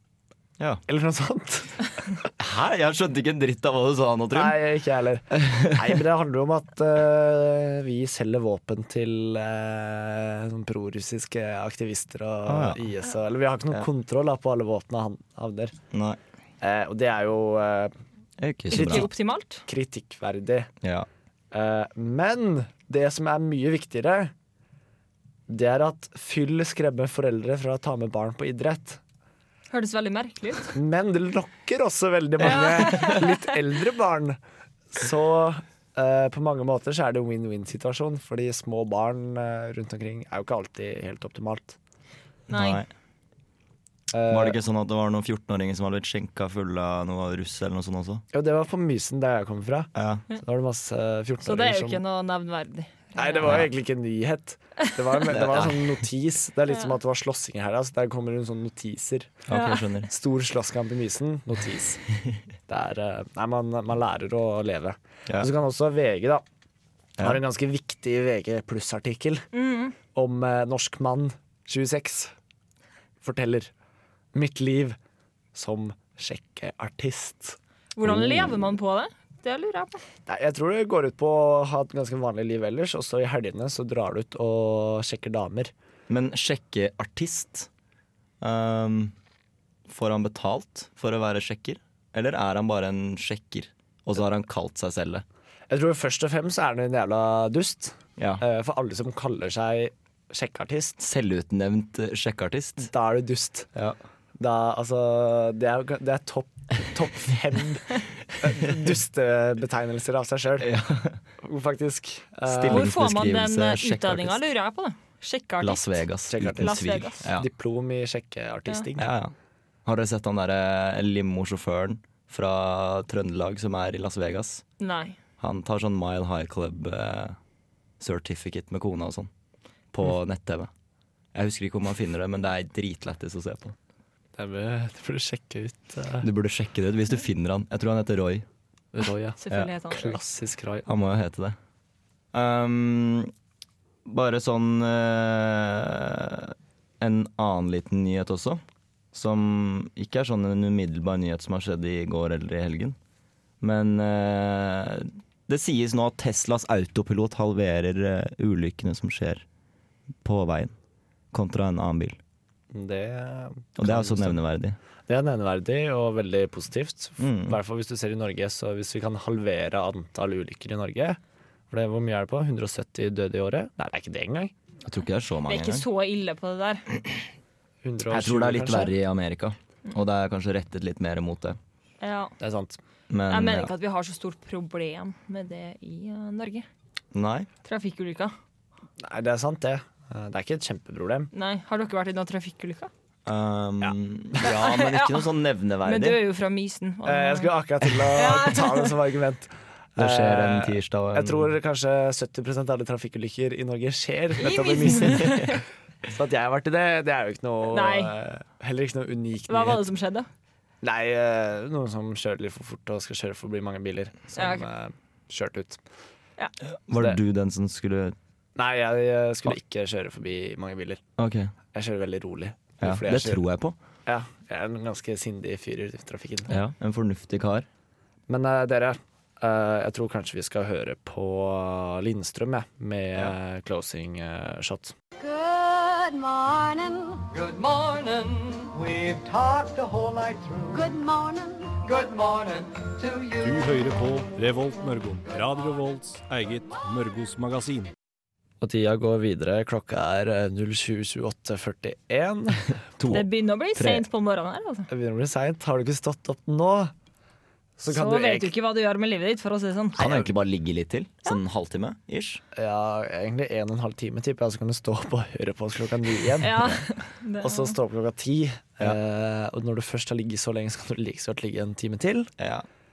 Ja. Eller noe sånt. Hæ? Jeg skjønte ikke en dritt av hva du sa nå, Trym. Nei, ikke jeg heller. Nei, men det handler jo om at eh, vi selger våpen til eh, sånn prorussiske aktivister og Ah, ja. IS og Eller vi har ikke noen kontroll da, på alle våpnene han havner. Nei. Eh, og det er jo eh, Det er Ikke så Ikke bra. optimalt. kritikkverdig. Ja. Eh, men det som er mye viktigere, det er at fyll skremmer foreldre fra å ta med barn på idrett. Hørtes veldig merkelig ut. Men det lokker også veldig mange litt eldre barn. Så eh, på mange måter så er det en win-win-situasjon, fordi små barn eh, rundt omkring er jo ikke alltid helt optimalt. Nei. Eh, Var det ikke sånn at det var noen 14-åringer som hadde blitt skjenka fulle av noe russ eller noe sånt også? Jo, det var på Mysen, der jeg kommer fra. Ja. Da var det masse eh, 14-åringer Så det er jo ikke noe nevnverdig. Nei, det var jo egentlig ikke en nyhet. Det var, en- det var en sånn notis. Det er litt som at det var slåssing her. Altså. Der kommer det sånne notiser. Ok, jeg skjønner. Stor slåsskamp i Mysen. Notis. Det er eh, Nei, man, man lærer å leve. Ja. Og så kan også VG, da. Ja. Har en ganske viktig VG pluss-artikkel om eh, norsk mann 26 forteller mitt liv som sjekkeartist. Hvordan Oh. lever man på det? Det lurer jeg på. Nei, jeg tror det går ut på å ha et ganske vanlig liv ellers, og så i helgene så drar du ut og sjekker damer. Men sjekke artist ehm, Får han betalt for å være sjekker? Eller er han bare en sjekker, og så har han kalt seg selv det? Jeg tror først og fremst er han en jævla dust, Ja. eh, for alle som kaller seg sjekkeartist, Selvutnevnt eh, sjekkeartist. da er du dust. Ja. Da, altså, det er, jo- det er topp topp fem eh, dustebetegnelser av seg sjøl, faktisk. Eh, Stille. Hvor får man den eh, Stillingsbeskrivelse, utdanninga, lurer jeg på. det Sjekkeartist. Las Vegas, Sjekkeartist. uten Las svil. Vegas. Ja. Diplom i sjekkeartisting. Ja, ja. Har dere sett han derre limo-sjåføren fra Trøndelag som er i Las Vegas? Nei. Han tar sånn Mile High Club eh, certificate med kona og sånn på nett-TV. Jeg husker ikke om han finner det, men det er dritlættis å se på. Det burde du sjekke ut. eh, Du burde sjekke det ut hvis du finner han. Jeg tror han heter Roy. Roy, ja. Selvfølgelig heter han det. Klassisk Roy. Han må jo hete det. Ehm, bare sånn eh, En annen liten nyhet også. Som ikke er sånn en umiddelbar nyhet som har skjedd i går eller i helgen. Men eh, det sies nå at Teslas autopilot halverer eh, ulykkene som skjer på veien, kontra en annen bil. Det, Og det er også nevneverdig. det er nevneverdig og veldig positivt. I Mm. hvert fall hvis du ser i Norge, så hvis vi kan halvere antall ulykker i Norge For det, hvor mye er det på? 170 døde i året? Nei, det er ikke det engang. Jeg tror ikke det er så Det mange er ikke engang. så ille på det der. 120, Jeg tror det er litt kanskje? verre i Amerika, og det er kanskje rettet litt mer mot det. Ja. Det er sant. Men, Jeg mener ja. ikke at vi har så stort problem med det i eh, Norge. Nei. Trafikkulykker. Nei, det er sant, det. Eh, Det er ikke et kjempeproblem. Nei, har dere vært i noen trafikkulykker? Um, ja. men ikke noe sånn nevneverdig. Men du er jo fra Mysen. og- Eh, Jeg skulle akkurat til å ta det som argument. Det skjer en Eh, tirsdag og en Jeg tror kanskje 70 av alle trafikkulykker i Norge skjer nettopp i Mysen. Mysen. Så at jeg har vært i det, det er jo ikke noe Nei. eh, Heller ikke noe unikt. Hva var nyhet. det som skjedde? Nei, eh, noen som kjører litt for fort og skal kjøre forbi mange biler. Som Ja, ok. eh, kjørte ut. Var det det- du den som skulle Nei, jeg eh, skulle ikke kjøre forbi mange biler. Ok, Jeg kjører veldig rolig. ja, Fordi det jeg kjører- tror jeg på. Ja, jeg er en ganske sindig fyr i trafikken. Ja. En fornuftig kar. Men eh, dere, eh, jeg tror kanskje vi skal høre på Lindstrøm jeg, med eh, closing eh, shot. Good morning. Good morning. We've talked the whole night through. Good morning. Good morning to you. Du hører på Revolt Mørgo. Radio Revolts eget Mørgos magasin. Og tida går videre. Klokka er eh, 07.28.41. Det begynner å bli tre. seint på morgenen her. Altså. Det begynner å bli seint. Har du ikke stått opp nå, så Så kan du vet du egentlig ikke hva du gjør med livet ditt, for å si det sånn. Kan egentlig bare ligge litt til. Sånn halvtime ish. Ja, egentlig en og en halv time, tipper jeg. Så kan du stå opp og høre på oss klokka ni igjen. Ja, det, Og så stå opp klokka ti. Eh, og når du først har ligget så lenge, så kan du like så godt ligge en time til. Ja. Eh.